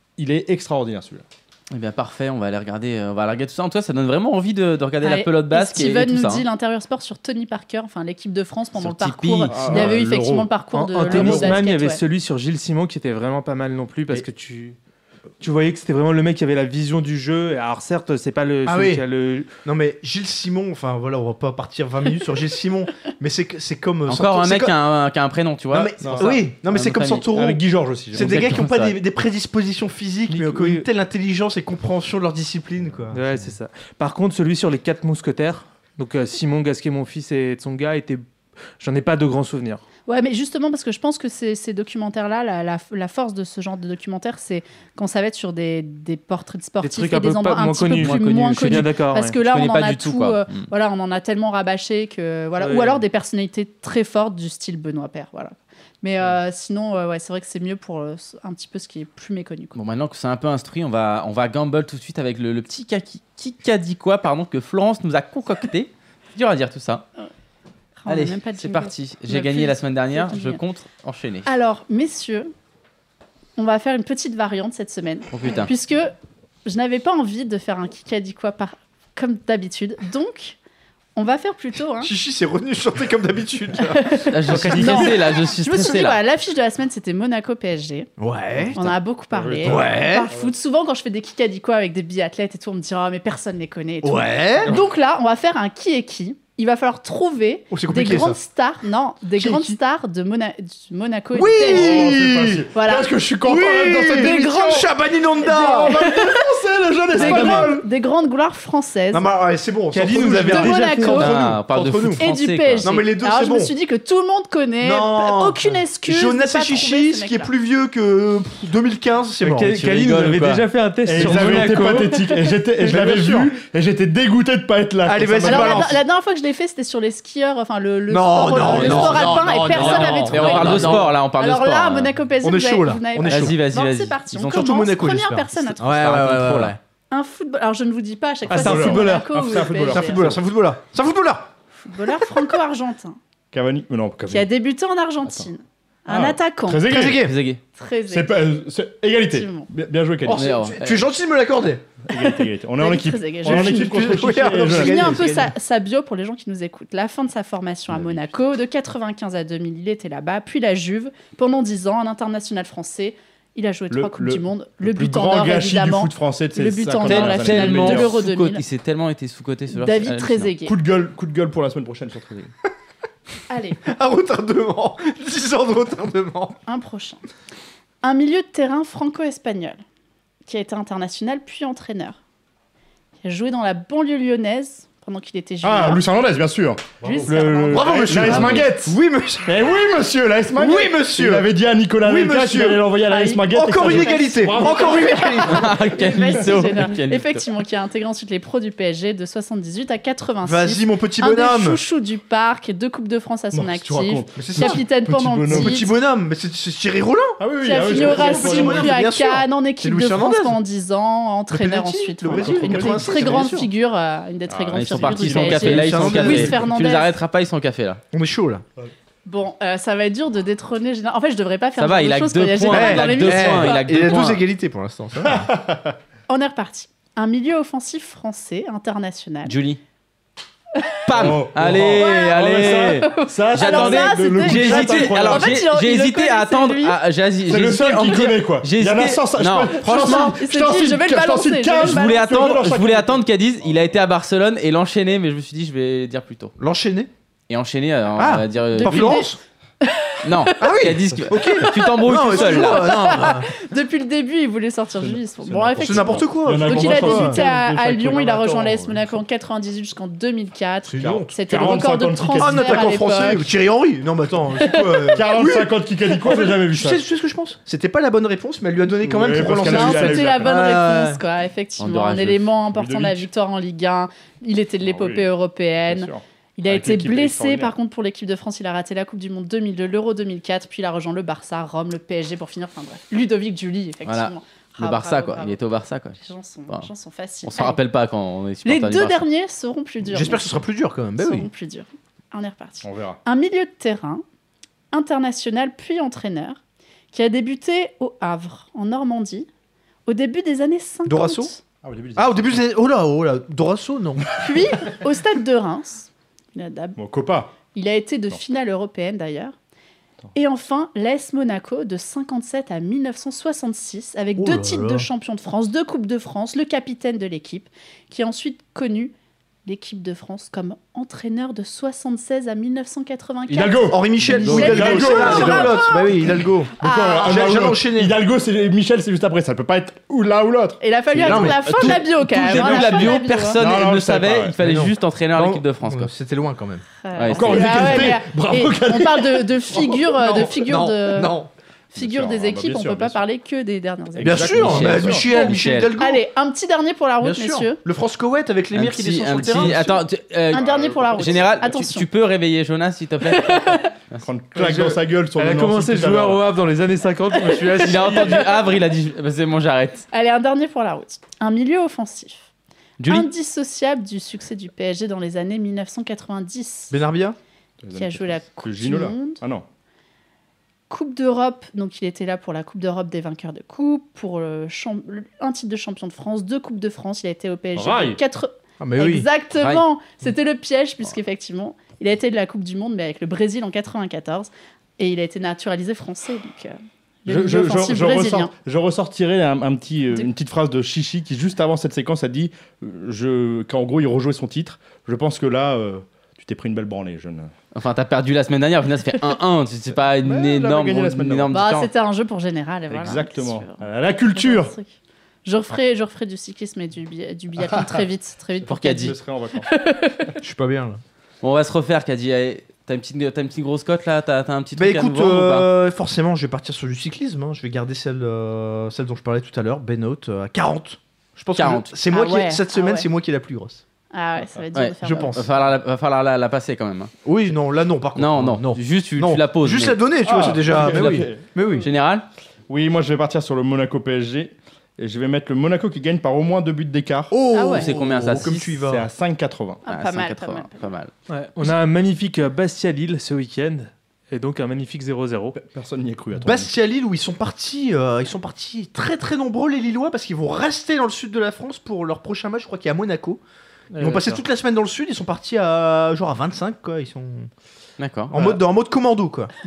Il est extraordinaire celui-là. Eh bien, parfait. On va aller regarder. euh, On va aller regarder tout ça. En tout cas, ça donne vraiment envie de, de regarder Allez, la pelote basque et, et Steven tout nous ça. dit hein. l'intérieur sport sur Tony Parker, enfin l'équipe de France pendant Sur le Tipeee. parcours. Ah, il y avait eu l'Euro. effectivement le parcours En, de en l'Euro tennis, basket, man, il y avait ouais. celui sur Gilles Simon qui était vraiment pas mal non plus parce que tu. Tu voyais que c'était vraiment le mec qui avait la vision du jeu. Et Alors certes, c'est pas le Ah celui oui. qui a le. Non mais Gilles Simon, enfin voilà, on va pas partir 20 minutes sur Gilles Simon, mais c'est que- c'est comme euh, Encore Santoro- un c'est mec comme- qui a un, qui a un prénom, tu vois. Non, mais- C'est pour ça. oui, non mais Un c'est autre comme ami. Santoro. Ah, Avec Guy Georges aussi. j'ai C'est des gars qui n'ont Exactement pas ça. des, des prédispositions physiques, mais Oui, qui ont oui. une telle intelligence et compréhension de leur discipline, quoi. Ouais, c'est ça. Par contre, celui sur les quatre mousquetaires, donc euh, Simon Gasquet, mon fils et Tsonga, était j'en ai pas de grands souvenirs. Ouais, mais justement, parce que je pense que ces, ces documentaires-là, la, la- la force de ce genre de documentaire, c'est quand ça va être sur des, des portraits de Des sportifs trucs et un peu des endroits pas- un moins petit peu connus. plus- Moins connus, moins Je suis bien connus. d'accord. Parce ouais. que là, Je on connais en pas a du tout, quoi. euh, Mm. voilà, on en a tellement rabâché que voilà, Ouais. ou alors des personnalités très fortes du style Benoît Père, voilà. Mais euh, sinon, euh, ouais, c'est vrai que c'est mieux pour euh, un petit peu ce qui est plus méconnu. quoi. Bon, maintenant que c'est un peu instruit, on va, on va gamble tout de suite avec le, le petit kaki- kikadi quoi, pardon, que Florence nous a concocté. C'est dur à dire tout ça. On a Allez, même pas de c'est jingle. parti. On J'ai a gagné plus- la semaine dernière, plus de je jingle. Ah. compte enchaîner. Alors, messieurs, on va faire une petite variante cette semaine, Oh putain. puisque je n'avais pas envie de faire un kikadi quoi par comme d'habitude. Donc, on va faire plutôt hein. un Chichi, c'est revenu chanter comme d'habitude. Là, je suis Non. stressé, là, je suis Je me suis stressé, dit, là. voilà, l'affiche de la semaine, c'était Monaco PSG. Ouais. On en a beaucoup parlé. Ouais. Par foot. Souvent, quand je fais des kikadi quoi avec des biathlètes et tout, on me dit, oh, mais personne ne les connaît. et tout. Ouais. Donc là, on va faire un qui est qui. Il va falloir trouver Oh, c'est des compliqué ça. grandes stars, non, des Qui est grandes qui Oh, stars de Mona- du Monaco Oui. et du PSG. Voilà. Parce que je suis content Oui. d'être dans cette Des émission. grands- Chabaninanda C'est le jeune Des, espagnol. grandes- des grandes gloires françaises Non, mais ouais, c'est bon. on s'en Kali fout, nous je avait viens. déjà fait Monaco. entre Ah, on parle de Entre foot nous. et français, du quoi. PSG. Non, mais les deux, Alors c'est je me bon. suis dit que tout le monde connaît, Non. aucune excuse. de Jonas pas et trouver Chichi, ce ce qui est mec-là. plus vieux que pff, 2015, c'est bon. Ca- tu Kali nous rigoles avait ou quoi déjà fait un test Et sur ils avaient été Monaco. pathétiques. Et, j'étais- et je Bien l'avais sûr. vu et j'étais dégoûté de pas être là. Allez, Ça m'a vas-y, Alors, la, balance. la dernière fois que je l'ai fait, c'était sur les skieurs, enfin le, le Non, sport, non, le non, sport non, alpin non, et personne non, n'avait non, trouvé. Mais on parle de sport, là, on parle Alors de sport. là, hein. Monaco PSG, On est vous avez- chaud, là. vous n'avez On pas est trouvé. Vas-y, chaud. vas-y, Donc, vas-y. c'est parti, Ils on ont Surtout commence. Monaco, Première j'espère. personne à C'est- trouver. Ouais, Ça va ouais, être ouais, trop, ouais. là. Un football. Alors je ne vous dis pas à chaque Ah, fois. c'est un si footballeur. Monaco Ah, ou c'est un le footballeur. C'est un PSG. footballeur, c'est un footballeur. C'est un footballeur. Footballeur franco-argentin Cavani. Mais non, qui a Cavani. débuté en Argentine. Un Ah. attaquant. Très Très égalité. égay. Très aigué. Très C'est pas- euh, c'est- égalité. Effectivement. Bien bien joué, Cali. Oh, c'est- Merde. tu- tu es gentil de me l'accorder. Égalité, égalité. On est en Très équipe. égay. On est en Je- équipe contre Oui, Chichi alors, et je Jonas. J'ai mis un c'est peu gagné. sa, sa bio pour les gens qui nous écoutent. La fin de sa formation à Monaco, de 95 à 2000, il était là-bas, puis la Juve, pendant 10 ans, un international français. Il a joué Le- trois Coupes le- du Monde, le, Le plus but en grand or, gâchis du évidemment. foot français de Le ces but en 50 or, dernières la années. finale, Meilleur. Tellement meilleur. L'Euro sous-coté. 2000. Il s'est tellement été sous-coté ce joueur, c'est David hallucinant. Trezeguet. Coup de gueule, coup de gueule pour la semaine prochaine sur Twitter. Allez, Un retardement. 10 ans de retardement. un prochain. Un milieu de terrain franco-espagnol, qui a été international puis entraîneur. Il a joué dans la banlieue lyonnaise pendant qu'il était junior. Ah, Luis Hernandez, bien sûr. Luis Le- Fernandez. le- Bravo, monsieur. L'AS Bravo. Minguette. Oui, monsieur. Eh oui, monsieur, l'AS Minguette. Oui, monsieur. Il avait dit à Nicolas Oui, Anelka qu'il monsieur. allait l'envoyer à l'AS Allez, Minguette. Encore et que ça une jouait. égalité. Bravo. Encore une égalité. Ah, quel Vas-y, mytho. Génard. Quel mytho. Effectivement, qui a intégré ensuite les pros du PSG de 78 à 86. Vas-y, Ah, mon petit un des bonhomme. chouchous du parc, deux Coupes de France à son Non, qu'est-ce que tu actif, racontes Mais c'est ça. capitaine Petit pendant bonhomme. Mon 10, petit bonhomme. Mais c'est c'est Thierry Roland. Ah oui, oui, qui a ah oui, fini je- au je- je- Racing, Racing, je- puis bien à sûr. Cannes, en équipe Luis de Fernandez. France pendant 10 ans, entraîneur penalty, ensuite. le voilà. Brésil, Une des 86, très grande bien sûr. figure, euh, une des très Ah, grandes Ils sont figures partis, du ils sont PSG. café. Là, ils sont Luis café. Tu Fernandez. les arrêteras pas, ils sont café, là. On est chaud là. Bon, euh, ça va être dur de détrôner Génard. En fait, je devrais pas faire Ça va, ce il genre de a choses deux quand il y a points, Génard il a dans deux l'émission. points. il a que Il deux a points. deux égalités pour l'instant. ça va. On est reparti. Un milieu offensif français, international. Julie. Pam Oh, oh. Allez, Ah, allez ouais, Ça, ça, Alors J'attendais ça, le- le c'était- coup de J'ai chat, hésité, incroyable. alors En fait, j'ai- il en- j'ai il le hésité à connaissait, attendre. lui. à- j'ai hési- C'est j'ai le hésité seul à en qui dire- connaît quoi. j'ai Il y en a hésité- 100, ça- je non, peux- franchement, je t'en cite- il s'est je t'en dit, cite je vais le 15, t'en balancer, cite je vais 15, Je le voulais tu vas attendre, dans je chaque- voulais attendre qu'elle dise il a été à Barcelone et l'enchaîner, mais je me suis dit je vais dire plus tôt. L'enchaîner. Et enchaîner, euh, on Ah, va dire. euh, Par Julie. Florence Non, Ah oui. qu'elle dise que- tu t'embrouilles Non, tout mais seul c'est là. ça, non, Depuis le début, il voulait sortir Julie. Bon, C'est effectivement. n'importe quoi. Il y en Donc Ah, il a bon, ça, débuté ouais. à, à Ouais, Lyon, il a attends, rejoint hein. euh, l'AS Monaco en 98 jusqu'en 2004. une honte. C'était le record de 40, 50, transfert Ah, un attaquant à français, l'époque. Thierry Henry. Non, mais attends, c'est quoi euh, 40-50 qui a dit quoi, j'ai jamais vu tu ça. sais, tu sais ce que je pense C'était pas la bonne réponse, mais elle lui a donné quand même Oui, pour parce relancer qu'elle a Non, eu la- la C'était la bonne Ah. Ouais. réponse, quoi, effectivement. Un Endourageux. élément important de la Ludovic. victoire en Ligue 1. Il était de Ah l'épopée oui. européenne. Il a Avec été l'équipe blessé, extraordinaire. par contre, pour l'équipe de France. Il a raté la Coupe du Monde 2002, l'Euro 2004, puis il a rejoint le Barça, Rome, le PSG pour finir. Enfin bref, Ludovic Julie, effectivement. Voilà. Le Ah, Barça bravo, quoi, bravo. il était au Barça quoi. Les gens sont, Voilà. les gens sont faciles. On s'en Allez. rappelle pas quand on est Les supporter du deux Barça. derniers seront plus durs. J'espère que ce sera plus dur quand même. Ben seront oui. plus durs. On est reparti. On verra. un milieu de terrain, international puis entraîneur, qui a débuté au Havre, en Normandie, au début des années 50. Dorasso Ah, au début, c'est. Oh là, oh là, Dorasso, non. Puis au stade de Reims. Il a, d'ab- Mon copain. il a été de finale européenne d'ailleurs. Et enfin, l'AS Monaco de 57 à 1966, avec Oh deux là titres là. de champion de France, deux Coupes de France, le capitaine de l'équipe, qui a ensuite connu l'équipe de France comme entraîneur de 76 à 1984. Hidalgo Henri Michel, Hidalgo. ou Hidalgo, Hidalgo, c'est la- c'est la bravo. pilote. Bah oui, Oh, Hidalgo. Ah. un J'ai- ou j'ai l'autre. enchaîné. Hidalgo, c'est Michel, c'est juste après. Ça peut pas être ou l'un ou l'autre. Il a fallu Non, attendre mais la fin de la bio quand Tout le même. hein, début de la fin bio, hein. personne Non, non, ne je savais savait. pas, ouais. il fallait Mais non. juste entraîneur à l'équipe de France. Quoi. C'était loin quand même. Ouais, Encore c'est- une ah ouais, qualité. mais- Bravo, et On parle de, de figure, euh, de figure, non, de, Non, figure Bien sûr, des bah, équipes. bien on sûr, peut pas bien sûr. parler que des dernières équipes. bien sûr, Michel, bah, bien Michel, sûr. Michel Hidalgo. Allez, un petit dernier pour la Bien route, sûr. messieurs. Le France Koweït avec les Un mires qui petit, descend sur un le terrain. petit. Attends, tu- euh, Un dernier pour la route. Général, tu- attention. tu peux réveiller Jonas s'il te plaît Prendre une claque dans sa gueule sur Elle le a Nancy commencé tout à joueur l'heure. au Havre dans les années 50. Je me suis assis. Il a entendu Havre, il a dit bah, c'est bon, j'arrête. Allez, un dernier pour la route. Un milieu offensif. Julie Indissociable du succès du PSG dans les années 1990, Benarbia qui a joué la Coupe du Ginola. Monde, Ah non. Coupe d'Europe, donc il était là pour la Coupe d'Europe des vainqueurs de Coupe, pour le cham- le- un titre de champion de France, deux Coupes de France, il a été au PSG. Rail. de quatre... Ah, mais oui. Exactement C'était le piège, puisqu'effectivement, il a été de la Coupe du Monde, mais avec le Brésil en 94, et il a été naturalisé français, donc euh, le Je, je- milieu je- offensif je brésilien. ressort- je ressortirai un, un petit, euh, De- une petite phrase de Chichi qui, juste avant cette séquence, a dit euh, je, qu'en gros, il rejouait son titre. Je pense que là, euh, tu t'es pris une belle branlée, jeune. Enfin, t'as perdu la semaine dernière, au final, ça fait 1-1. C'est- C'est pas une Ouais, elle avait énorme, gagné la semaine une énorme Bah, différence. c'était un jeu pour général, et voilà. Exactement. Qu'est-ce que tu veux À la culture Je referai, je referai du cyclisme et du, bi- du biathlon très vite, très vite Pour pour Caddy. Je serai en vacances. Je suis pas bien là. Bon, on va se refaire, Caddy. allez. T'as une, petite- t'as une petite grosse cote là T'as t'as un petit Bah truc à écoute, nous vendre ou pas euh, forcément, je vais partir sur du cyclisme. hein. Je vais garder celle, euh, celle dont je parlais tout à l'heure, Benote, à 40. Je pense 40. que je- c'est Ah moi qui ouais, cette ah semaine, ouais. c'est moi qui est la plus grosse. Ah ouais, ça va être dur Ouais, de faire je mal. pense. Va falloir, la, va falloir la, la passer quand même. hein. Oui, non, là non, par contre. Non, non, non. Juste, tu, Non. tu la poses. Juste mais- la donner, tu Ah, vois, c'est déjà. ok, Mais ok. oui. Mais oui. Général Oui, moi je vais partir sur le Monaco PSG et je vais mettre le Monaco qui gagne par au moins deux buts d'écart. Oh, Ah ouais. C'est combien, ça, Comme six tu y C'est vas. à 5,80. Ah, Ah, pas, mal, pas 180, mal, pas mal. Ouais, on a un magnifique euh, Bastia-Lille ce week-end. Et donc un magnifique 0-0. Personne n'y a cru. attends. Bastia Lille où ils sont partis, euh, ils sont partis très très nombreux les Lillois parce qu'ils vont rester dans le sud de la France pour leur prochain match, je crois qu'il est à Monaco. Ils vont passer toute la semaine dans le sud, ils sont partis à genre à 25 quoi, ils sont D'accord. en mode dans- en mode commando quoi.